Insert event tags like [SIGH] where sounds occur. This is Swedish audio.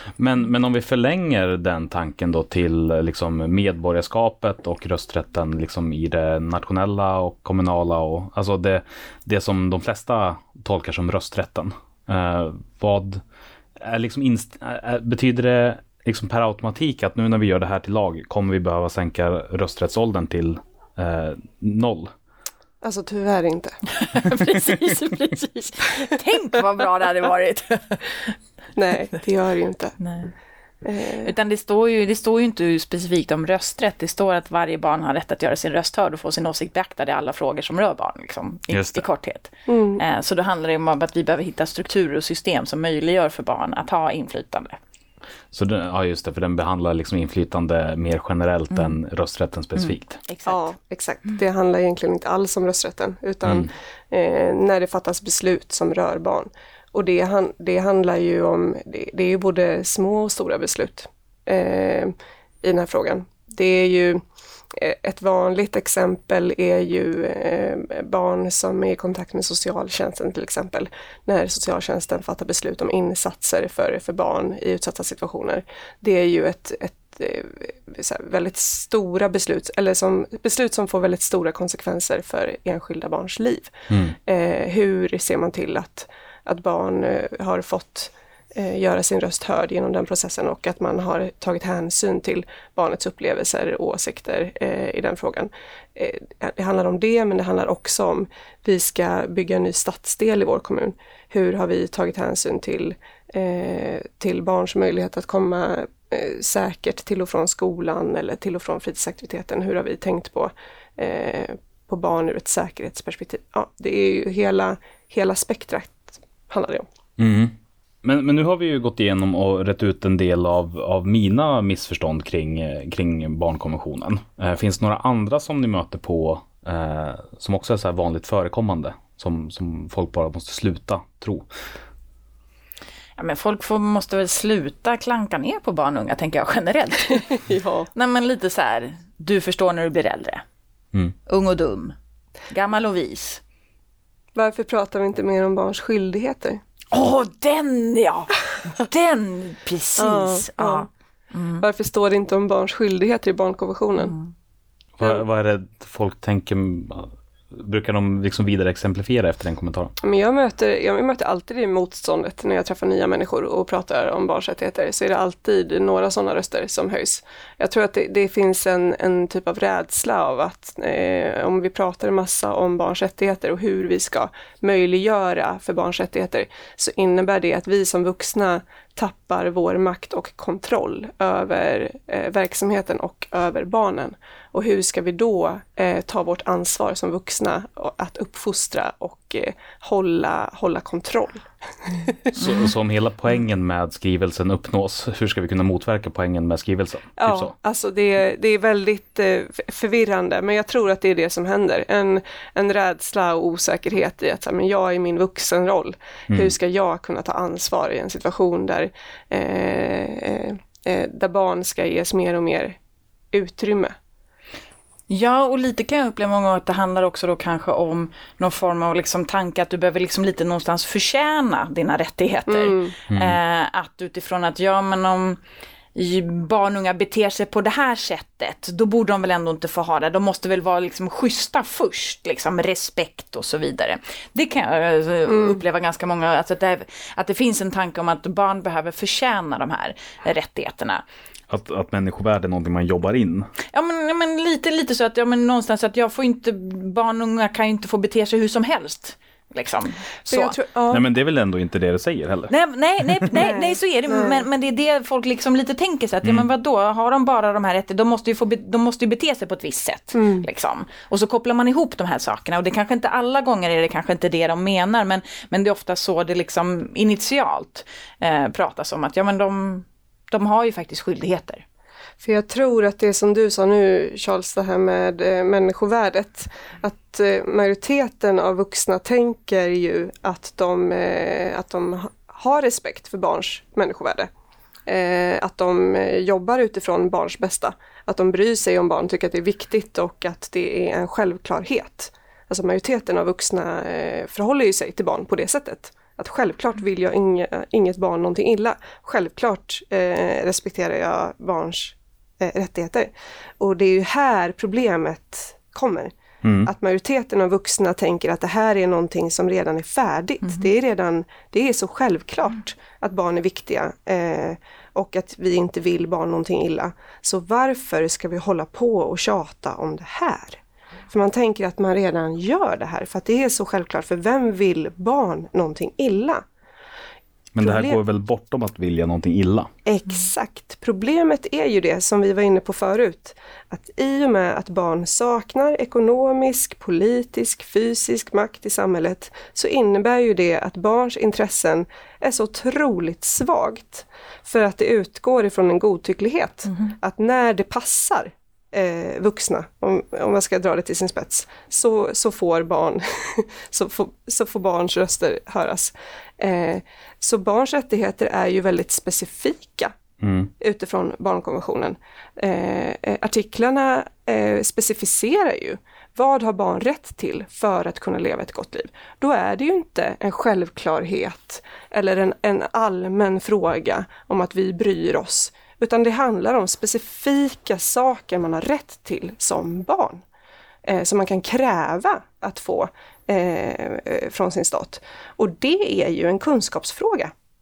Men, men om vi förlänger den tanken då till eh, liksom medborgarskapet och rösträtten liksom i det nationella och kommunala och alltså det, det som de flesta tolkar som rösträtten. Eh, vad är liksom inst- är, betyder det liksom per automatik att nu när vi gör det här till lag kommer vi behöva sänka rösträttsåldern till eh, noll? Alltså tyvärr inte. [LAUGHS] precis, precis. Tänk vad bra det hade varit. Nej, det gör det ju inte. Nej. Eh, Utan det står, ju, det står ju inte specifikt om rösträtt. Det står att varje barn har rätt att göra sin röst hörd och få sin åsikt beaktad i alla frågor som rör barn. Liksom, i. I korthet. mm, Eh, Så då handlar det om att vi behöver hitta strukturer och system som möjliggör för barn att ha inflytande. Så den, ja just det, för den behandlar liksom inflytande mer generellt än rösträtten specifikt. Exakt. Ja, exakt. Det handlar egentligen inte alls om rösträtten utan eh, när det fattas beslut som rör barn. Och det, han, det handlar ju om, det, det är ju både små och stora beslut eh, i den här frågan. Det är ju ett vanligt exempel är ju eh, barn som är i kontakt med socialtjänsten till exempel. När socialtjänsten fattar beslut om insatser för, för barn i utsatta situationer. Det är ju ett, ett eh, väldigt stora beslut, eller som, beslut som får väldigt stora konsekvenser för enskilda barns liv. Mm. Eh, hur ser man till att, att barn eh, har fått eh, Eh, göra sin röst hörd genom den processen och att man har tagit hänsyn till barnets upplevelser och åsikter eh, i den frågan. Eh, det handlar om det, men det handlar också om vi ska bygga en ny stadsdel i vår kommun. Hur har vi tagit hänsyn till, eh, till barns möjlighet att komma eh, säkert till och från skolan eller till och från fritidsaktiviteten? Hur har vi tänkt på, eh, på barn ur ett säkerhetsperspektiv? Ja, det är ju hela, hela spektrat handlar det om. Mm. Men, men nu har vi ju gått igenom och rätt ut en del av, av mina missförstånd kring, eh, kring barnkonventionen. Eh, finns det några andra som ni möter på eh, som också är så här vanligt förekommande? Som, som folk bara måste sluta tro? Ja, men folk får, måste väl sluta klanka ner på barn och unga, tänker jag generellt. [LAUGHS] Ja. Nej, men lite så här, du förstår när du blir äldre. Mm. Ung och dum. Gammal och vis. Varför pratar vi inte mer om barns skyldigheter? Åh, den ja! Den, precis. Ja, Ja, Varför står det inte om barns skyldigheter i barnkonventionen? Vad, vad är det folk tänker? Brukar de liksom vidare exemplifiera efter den kommentaren? Men jag möter, jag möter alltid det motståndet när jag träffar nya människor och pratar om barns rättigheter. Så är det alltid några sådana röster som höjs. Jag tror att det, det finns en, en typ av rädsla av att eh, om vi pratar en massa om barns rättigheter och hur vi ska möjliggöra för barns rättigheter så innebär det att vi som vuxna tappar vår makt och kontroll över eh, verksamheten och över barnen. Och hur ska vi då eh, ta vårt ansvar som vuxna att uppfostra och eh, hålla, hålla kontroll? [LAUGHS] Så, så om hela poängen med skrivelsen uppnås, hur ska vi kunna motverka poängen med skrivelsen? Typ Ja, så. alltså det, det är väldigt eh, förvirrande, men jag tror att det är det som händer. En, en rädsla och osäkerhet i att så här, men jag är min vuxenroll. Hur ska jag kunna ta ansvar i en situation där, eh, eh, eh, där barn ska ges mer och mer utrymme? Ja, och lite kan jag uppleva många gånger att det handlar också då kanske om någon form av liksom tanke att du behöver liksom lite någonstans förtjäna dina rättigheter. Eh, att utifrån att, ja men om barn och unga beter sig på det här sättet, då borde de väl ändå inte få ha det. De måste väl vara liksom schyssta först, liksom respekt och så vidare. Det kan jag eh, uppleva ganska många, alltså att, det, att det finns en tanke om att barn behöver förtjäna de här rättigheterna. Att, att människovärde är någonting man jobbar in. Ja men, ja, men lite, lite så att, ja men någonstans att jag får inte, barn och unga kan ju inte få bete sig hur som helst. Liksom. Så. jag tror, ja, Nej men det är väl ändå inte det det säger heller? Nej, nej, [LAUGHS] nej, nej, Nej, så är det. nej. Men, men det är det folk liksom lite tänker sig att, ja men vadå, har de bara de här rättigheterna, de måste ju, få, de måste ju bete sig på ett visst sätt. Liksom. Och så kopplar man ihop de här sakerna och det kanske inte alla gånger är det kanske inte det de menar, men, men det är ofta så det liksom initialt eh, pratas om att, ja men de, de har ju faktiskt skyldigheter. För jag tror att det som du sa nu Charles, det här med eh, människovärdet, att eh, majoriteten av vuxna tänker ju att de, eh, att de har respekt för barns människovärde. Eh, att de eh, jobbar utifrån barns bästa. Att de bryr sig om barn, tycker att det är viktigt och att det är en självklarhet. Alltså majoriteten av vuxna eh, förhåller ju sig till barn på det sättet. Att självklart vill jag inge, inget barn någonting illa. Självklart eh, respekterar jag barns eh, rättigheter. Och det är ju här problemet kommer. Att majoriteten av vuxna tänker att det här är någonting som redan är färdigt. Det är redan, det är så självklart att barn är viktiga eh, och att vi inte vill barn någonting illa. Så varför ska vi hålla på och tjata om det här? För man tänker att man redan gör det här för att det är så självklart. För vem vill barn någonting illa? Men det här Problem- går väl bortom att vilja någonting illa? Exakt. Problemet är ju det som vi var inne på förut. Att i och med att barn saknar ekonomisk, politisk, fysisk makt i samhället så innebär ju det att barns intressen är så otroligt svagt. För att det utgår ifrån en godtycklighet. Att när det passar eh, vuxna, om, om man ska dra det till sin spets, så, så, får, barn, [LAUGHS] så, får, så får barns röster höras. Eh, så barns rättigheter är ju väldigt specifika utifrån barnkonventionen. Eh, artiklarna eh, specificerar ju vad har barn rätt till för att kunna leva ett gott liv? Då är det ju inte en självklarhet eller en, en allmän fråga om att vi bryr oss, utan det handlar om specifika saker man har rätt till som barn. Eh, som man kan kräva att få eh, eh, från sin stat. Och det är ju en kunskapsfråga.